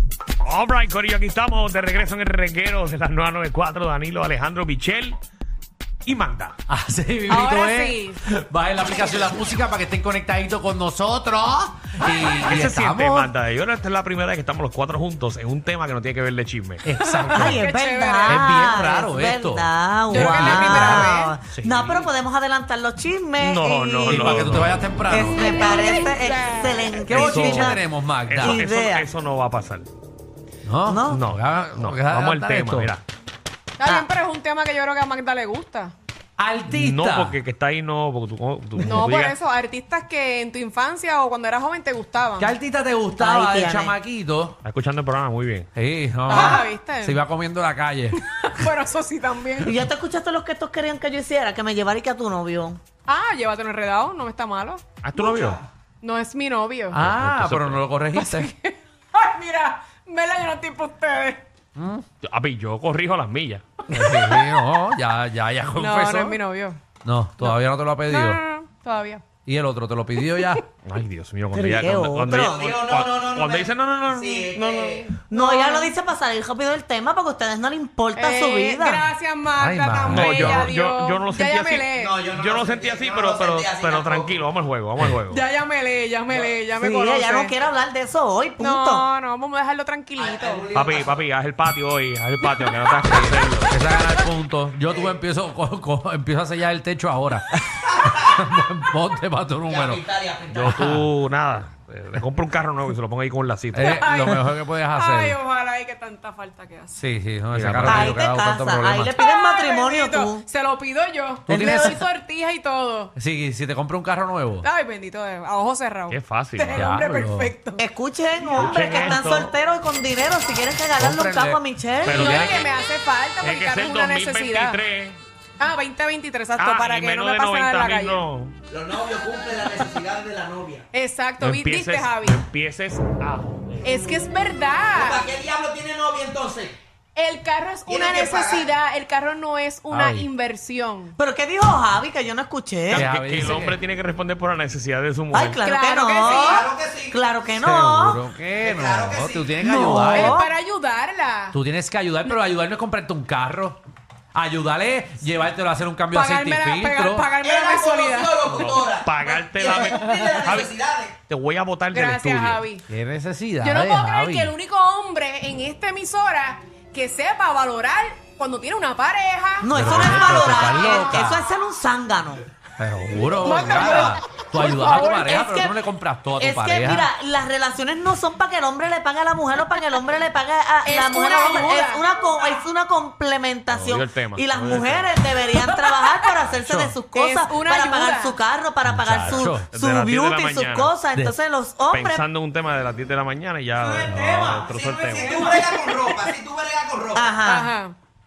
All right, Corillo, aquí estamos de regreso en el reguero de las 994, Danilo, Alejandro, Michel y Magda. Así mismo Ahora es. Bajen la aplicación de la música para que estén conectaditos con nosotros. Y, Ah, ¿Qué y se siente, estamos. Magda? Yo creo que esta es la primera vez que estamos los cuatro juntos en un tema que no tiene que ver de chisme. Exacto. Ay, es Qué chévere. verdad. Es bien raro es esto. Verdad. Yo creo que es la wow. primera vez. Sí. No, pero podemos adelantar los chismes. Ah, No, y- no, Y para que tú te vayas Es- temprano. me parece Excelente. excelente. ¿Qué Eso- bochinche Ah. tenemos, Magda? Eso, eso- Idea. eso no va a pasar. No, No. No, Ah, no. porque Vamos al adelantar tema, esto. mira. Está bien, pero es un tema que yo creo que a Magda le gusta. Artista. No, porque que está ahí no, porque tú, tú- No, tú por digas- eso, artistas que en tu infancia o cuando eras joven te gustaban. ¿Qué artista te gustaba Ay, de tiene. chamaquito? Está escuchando el programa muy bien. Sí, no. Ah, ¿viste? Se iba comiendo la calle. Bueno, eso sí también. Y ya te escuchaste los que estos querían que yo hiciera, que me llevara y que a tu novio. Ah, llévatelo enredado, no está malo. ¿Ah, tú lo vio? No es mi novio. Ah, Entonces, pero no lo corregiste. Ay, mira, vela, yo no estoy por ustedes. Papi, yo corrijo las millas. Sí, no, ya, ya, ya No, confesó. no es mi novio. No, todavía no te lo ha No, pedido. no, no, todavía. Y el otro te lo pidió ya. Ay, Dios mío, cuando ya. Pero ¿y qué Cuando, cuando, otro? ya- Digo, cuando- cuando dice no, no, no. no, no. No, ella lo dice para salir rápido del tema porque a ustedes no les importa su Eh, vida. Gracias, Magda, Ay, tan Magda. No, yo, bella, yo, Dios. yo no lo Ya sentí así. llámele. yo no, lo sentí así, pero, pero, pero tranquilo, vamos al juego, vamos al juego. Ya llámele, llámele, ya me Sí, conoce. ella no quiere hablar de eso hoy, punto. No, no, vamos a dejarlo tranquilito. Ah, Papi, papi, haz el patio hoy, haz el patio, que no te hagas hacerlo. Empieza a ganar puntos. Yo tú empiezo, co- co- empiezo a sellar el techo ahora. Ponte para tu número. Yo tú, nada, eh, le compro un carro nuevo y se lo pongo ahí con un lacito. Eh, Es Eh, lo mejor que puedes Ay, oh. hacer. ojalá y que tanta falta que hace. Sí, sí, no, Mira, esa cara Ahí que te ha dado tanto casa, ahí problema. le piden Ay, matrimonio bendito, tú. Se lo pido yo. Tú Le tienes- doy sortija y todo. Sí, si te compro un carro nuevo. Ay, bendito, eh, a ojos cerrados. Qué fácil. Este es el ya. hombre diablo. perfecto. Escuchen, hombres que están esto. solteros y con dinero, si quieren regalarle un Cómprenle. carro a Michelle. Pero no, ya- es que me hace Tiene falta porque que carro es ser una necesidad. 2023. Ah, 2023, exacto, Ah, para y que no menos me de pase nada en la 90 calle. mil no. Los novios cumplen la necesidad de la novia. Exacto, No vi- viste, empieces, Javi. no empieces a joder. Es que es ¿Para verdad. qué diablo tiene novia entonces? El carro es Tiene una que pagar. necesidad, el carro no es una Ay. inversión. ¿Pero qué dijo Javi que yo no escuché? Ya, Que- Javi que el dice hombre que- tiene que responder por la necesidad de su mujer. Ay, claro, Claro que que no. sí, claro que sí. Claro que no. Seguro que no. Claro que sí. Tú tienes que No. Ah. ayudar. Es para ayudarla. Tú tienes que ayudar, pero ayudar no es comprarte un carro. Ayudarle, llevártelo a hacer un cambio Pagarme de la, aceite y pagar- filtro. pagarme la Era mensualidad. sociólogo, doctora. Pagarte Tiene la- que cumplir las Javi. necesidades. Te voy a botar del Gracias, estudio. Javi. Qué necesidad. Yo no puedo creer Javi? que el único hombre en esta emisora que sepa valorar cuando tiene una pareja. No, eso Pero, no es pero, pero, estás valorar. loca. Eso es ser un zángano. Pero juro, Magda, nada. Tú ayudas a tu favor, pareja, es pero que- tú no le compras todo a tu Es pareja. que, mira, las relaciones no son para que el hombre le pague a la mujer o para que el hombre le pague a Es la mujer. una al hombre. ayuda. Es, una, co- es una No, complementación. digo el tema, y las no digo el mujeres deberían trabajar para hacerse de sus cosas, Es una para ayuda. pagar su carro, para pagar su, Muchacho, su de las 10 de la beauty, sus mañana. cosas. De- Entonces, los hombres. Pensando en un tema de las 10 de la mañana y ya No es no, Ah, tema. destrozó Si, el no- si tema. tú bregas con ropa, si tú bregas con ropa, Ajá. Ajá.